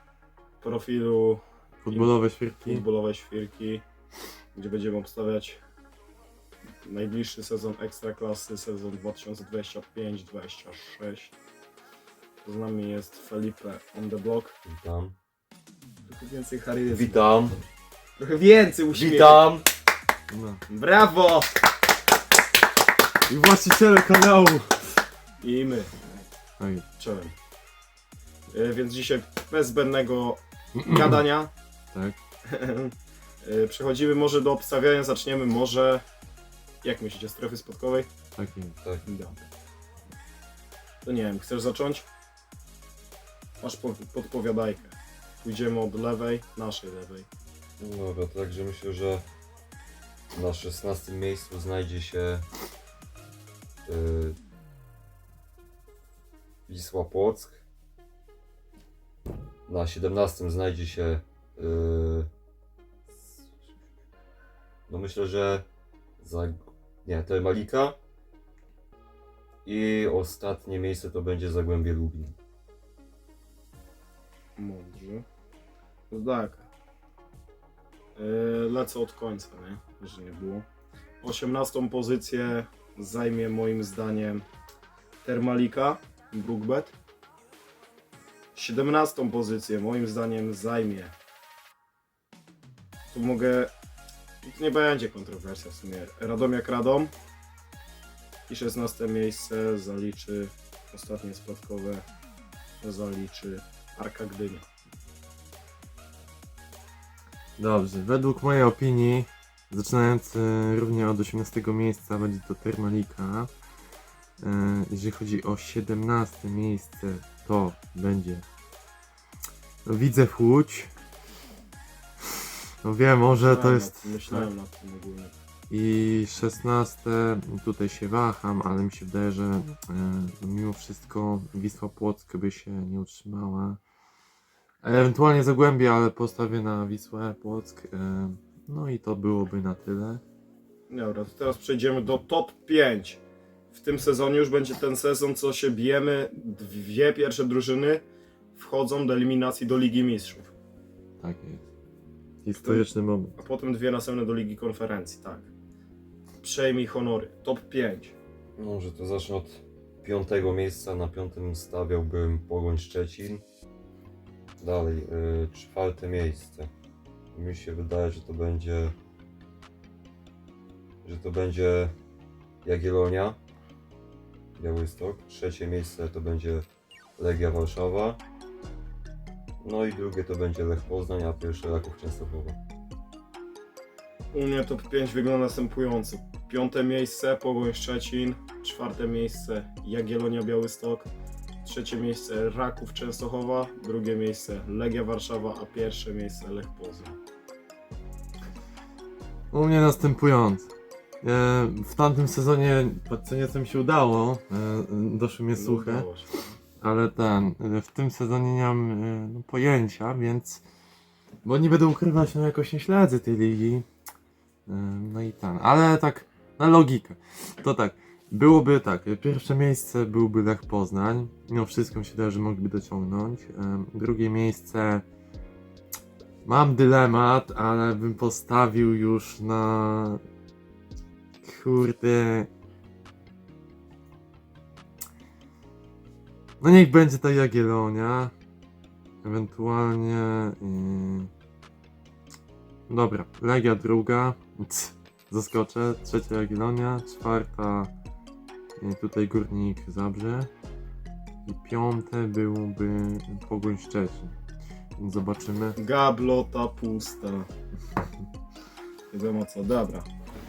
profilu Futbolowe świerki. futbolowej świrki, gdzie będziemy obstawiać najbliższy sezon Ekstraklasy, sezon 2025-26. Z nami jest Felipe on the block. Witam. Trochę więcej charyzmu. Witam. Trochę więcej uśmiechu. Witam. No. Brawo! I właściciele kanału. I my. Oj. Czołem. E, Więc dzisiaj bez zbędnego gadania Tak. e, przechodzimy może do obstawiania. Zaczniemy może, jak myślicie, strefy spadkowej? Tak jest. Tak. Dobra. To nie wiem, chcesz zacząć? Masz po, podpowiadajkę. Pójdziemy od lewej, naszej lewej. No Dobra, także myślę, że na 16 miejscu znajdzie się yy, Wisła Płock. Na 17 znajdzie się yy, no myślę, że za, nie, to Malika. I ostatnie miejsce to będzie Zagłębie Lubin. Mądrze. No tak. E, Lecę od końca, nie? Że nie było. 18 pozycję zajmie moim zdaniem Termalika, Brookbet. 17 pozycję moim zdaniem zajmie. Tu mogę. Nie będzie kontrowersja w sumie. Radomiak Radom. I 16 miejsce zaliczy ostatnie spadkowe. Zaliczy Arka Gdynia. Dobrze, według mojej opinii, zaczynając e, równie od 18 miejsca, będzie to Termalika. E, Jeżeli chodzi o 17 miejsce, to będzie no, Widzę Łódź. No wiem, może to jest... Myślałem nad tym ogólnie. I 16, tutaj się waham, ale mi się wydaje, że e, mimo wszystko Wisła Płock by się nie utrzymała. Ewentualnie Zagłębie, ale postawię na Wisłę Płock. E, no i to byłoby na tyle. Dobra, to teraz przejdziemy do top 5. W tym sezonie już będzie ten sezon, co się bijemy. Dwie pierwsze drużyny wchodzą do eliminacji do Ligi Mistrzów, Tak jest. Historyczny moment. a potem dwie następne do Ligi Konferencji, tak. Przejmij honory. Top 5. Może to zacznę od piątego miejsca. Na piątym stawiałbym Pogoń Szczecin. Dalej, y, czwarte miejsce. Mi się wydaje, że to będzie. że to będzie Jagiellonia. Białystok. Trzecie miejsce to będzie Legia Warszawa. No i drugie to będzie Lech Poznań, a pierwsze Raków Częstochowa. U mnie top 5 wygląda następująco. Piąte miejsce Pogoń Szczecin, czwarte miejsce Jagiellonia Białystok, trzecie miejsce Raków Częstochowa, drugie miejsce Legia Warszawa, a pierwsze miejsce Lech Poznań. U mnie następująco. E, w tamtym sezonie, co nieco mi się udało, e, doszły mnie słuchy. No, udało się. Ale ten, y, w tym sezonie nie mam y, no, pojęcia, więc. Bo nie będę ukrywać, no jakoś nie śledzę tej ligi. Y, No i ten, ale tak na logikę. To tak, byłoby tak, pierwsze miejsce byłby Lech Poznań. Mimo wszystko się wydaje, że mogliby dociągnąć. Drugie miejsce. Mam dylemat, ale bym postawił już na. Kurde. No niech będzie ta Jagiellonia. Ewentualnie. Yy... Dobra, Legia druga. Zaskoczę. Trzecia Jagiellonia. Czwarta. Yy, tutaj Górnik Zabrze. I piąte byłby Pogoń Szczecin. Zobaczymy. Gablota pusta. Wiadomo co, dobra.